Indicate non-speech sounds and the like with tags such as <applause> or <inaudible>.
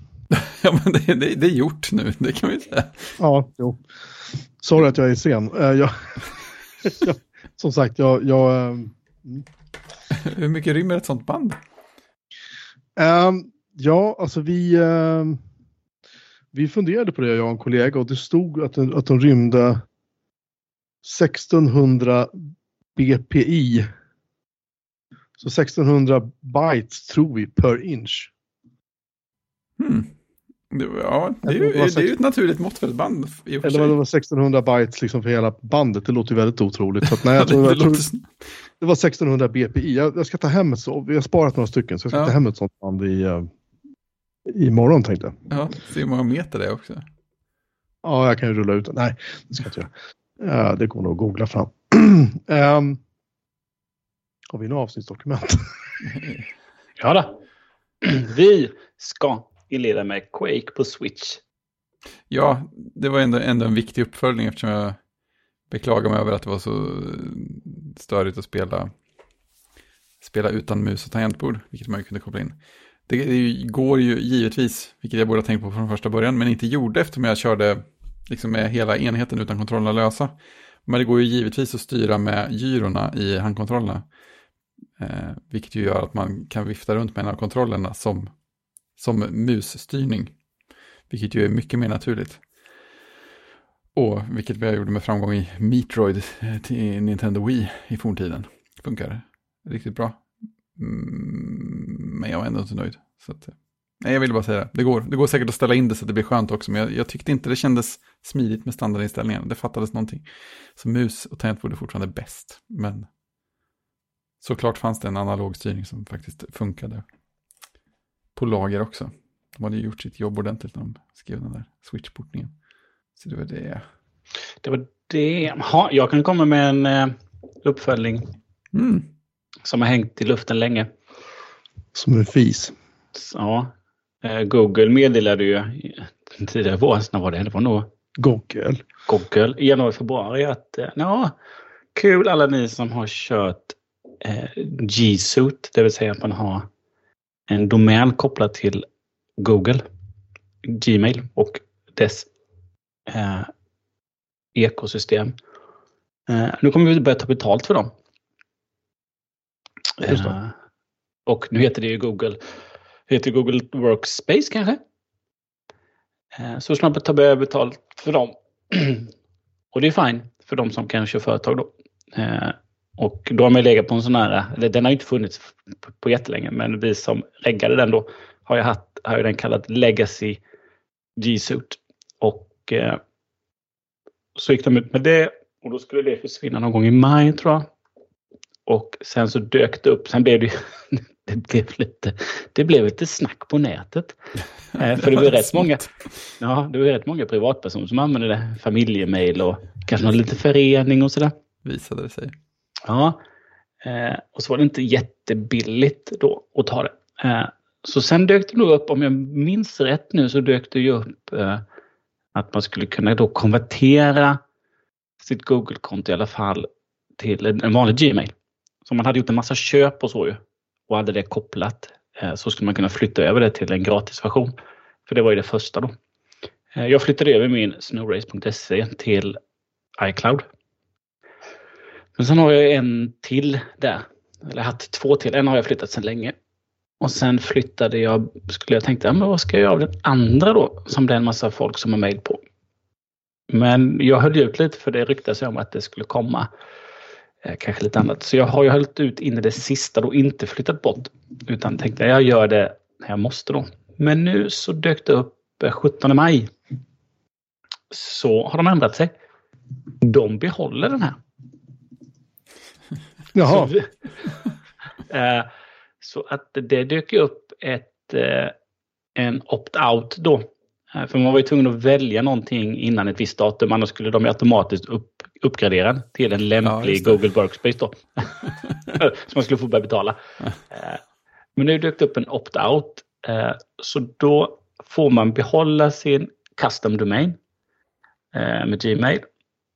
Ja, men det, det, det är gjort nu, det kan vi säga. Ja, jo. Sorry att jag är sen. Eh, Jag, <laughs> jag, som sagt, jag... jag ehm, Hur mycket rymmer ett sånt band? ehm, ja, alltså vi... ehm, vi funderade på det, jag och en kollega, och det stod att, den- att de rymde 1600 BPI. Så 1600 bytes tror vi per inch. Hmm. Det, ja, det är, ju, det är ju ett naturligt måttfullt band i och för Eller var det sig. var 1600 bytes liksom för hela bandet. Det låter ju väldigt otroligt. Så att, nej, jag det, <laughs> tror, det, jag tror, låter, det var 1600 BPI. Jag, jag ska ta hem ett så. Vi har sparat några stycken så jag ska Ja. ta hem ett sånt band i, uh, imorgon tänkte jag. ja, se hur många meter det är också. Ja, jag kan ju rulla ut. Nej, det ska jag inte göra. Ja, det går nog att googla fram. um, <clears throat> har vi några avsnittsdokument? <laughs> Ja då. Vi ska inleda med Quake på Switch. Ja, det var ändå, ändå en viktig uppföljning eftersom jag beklagar mig över att det var så störigt att spela, spela utan mus och tangentbord, vilket man ju kunde koppla in. Det, det går ju givetvis, vilket jag borde ha tänkt på från första början, men inte gjorde eftersom jag körde liksom med hela enheten utan kontrollerna lösa. Men det går ju givetvis att styra med gyrorna i handkontrollerna. Eh, vilket ju gör att man kan vifta runt med en av kontrollerna som, som musstyrning. Vilket ju är mycket mer naturligt. Och vilket vi gjorde med framgång i Metroid eh, till Nintendo Wii i forntiden. Funkar riktigt bra. Mm, men jag var ändå inte nöjd. Så att, eh, nej, jag ville bara säga det. Det går, det går säkert att ställa in det så att det blir skönt också. Men jag, jag tyckte inte det kändes smidigt med standardinställningen. Det fattades någonting. Så mus och tangentbord är fortfarande bäst. Men såklart fanns det en analog styrning som faktiskt funkade. På lager också. De hade ju gjort sitt jobb ordentligt när de skrev den där switchportningen. Så det var det. Det var det. Ha, jag kan komma med en eh, uppföljning Mm. som har hängt i luften länge. Som en fis. Ja, Google meddelade ju tidigare vår, när var det? Det var nog Google. Google i januari, februari att eh, ja, kul alla ni som har kört eh, G-Suite, det vill säga att man har en domän kopplad till Google, Gmail och dess eh, ekosystem. Eh, nu kommer vi börja ta betalt för dem. Eh, och nu heter det ju Google, heter Google Workspace kanske? Eh, så snabbt tar jag betalt för dem. <clears throat> och det är fine för de som kan köra företag då. Eh, och då har man legat på en sån här, eller den har ju inte funnits på, jättelänge, men vi som reggade den då har ju haft, har ju den kallad Legacy G-Suite. Och eh, så gick de ut med det och då skulle det försvinna någon gång i maj tror jag. Och sen så dök det upp, sen blev det ju, <laughs> det blev lite, det blev lite snack på nätet. <laughs> Eh, för det var rätt många, ja, det var rätt många privatpersoner som använde det, familjemail och kanske någon liten förening och sådär. Visade det sig. Ja, eh, och så var det inte jättebilligt då att ta det. Eh, så sen dök det nog upp, om jag minns rätt nu, så dök det ju upp att man skulle kunna då konvertera sitt Google-konto i alla fall till en vanlig Gmail. Så man hade gjort en massa köp och så ju och hade det kopplat eh, så skulle man kunna flytta över det till en gratisversion. För det var ju det första då. Eh, jag flyttade över min snowrace.se till iCloud. Men sen har jag en till där. Eller jag har haft två till. En har jag flyttat sedan länge. Och sen flyttade jag, skulle jag tänkte, ja, men vad ska jag göra av den andra då? Som det är en massa folk som har mejl på. Men jag höll ut lite för det ryktas om att det skulle komma kanske lite annat. Så jag har ju hållit ut in i det sista då, inte flyttat bort. Utan tänkte jag gör det när jag måste då. Men nu så dök det upp eh, 17 maj. Så har de ändrat sig. De behåller den här. <laughs> Jaha, Så, <laughs> Eh, så att det dök upp ett, eh, en opt-out då. Eh, För man var ju tvungen att välja någonting innan ett visst datum, annars skulle de automatiskt upp, uppgradera den till en Ja, lämplig det. Google Workspace då. <laughs> <laughs> så man skulle få börja betala. Eh, Men nu dök det upp en opt-out. eh, Så då får man behålla sin custom domain eh, med Gmail.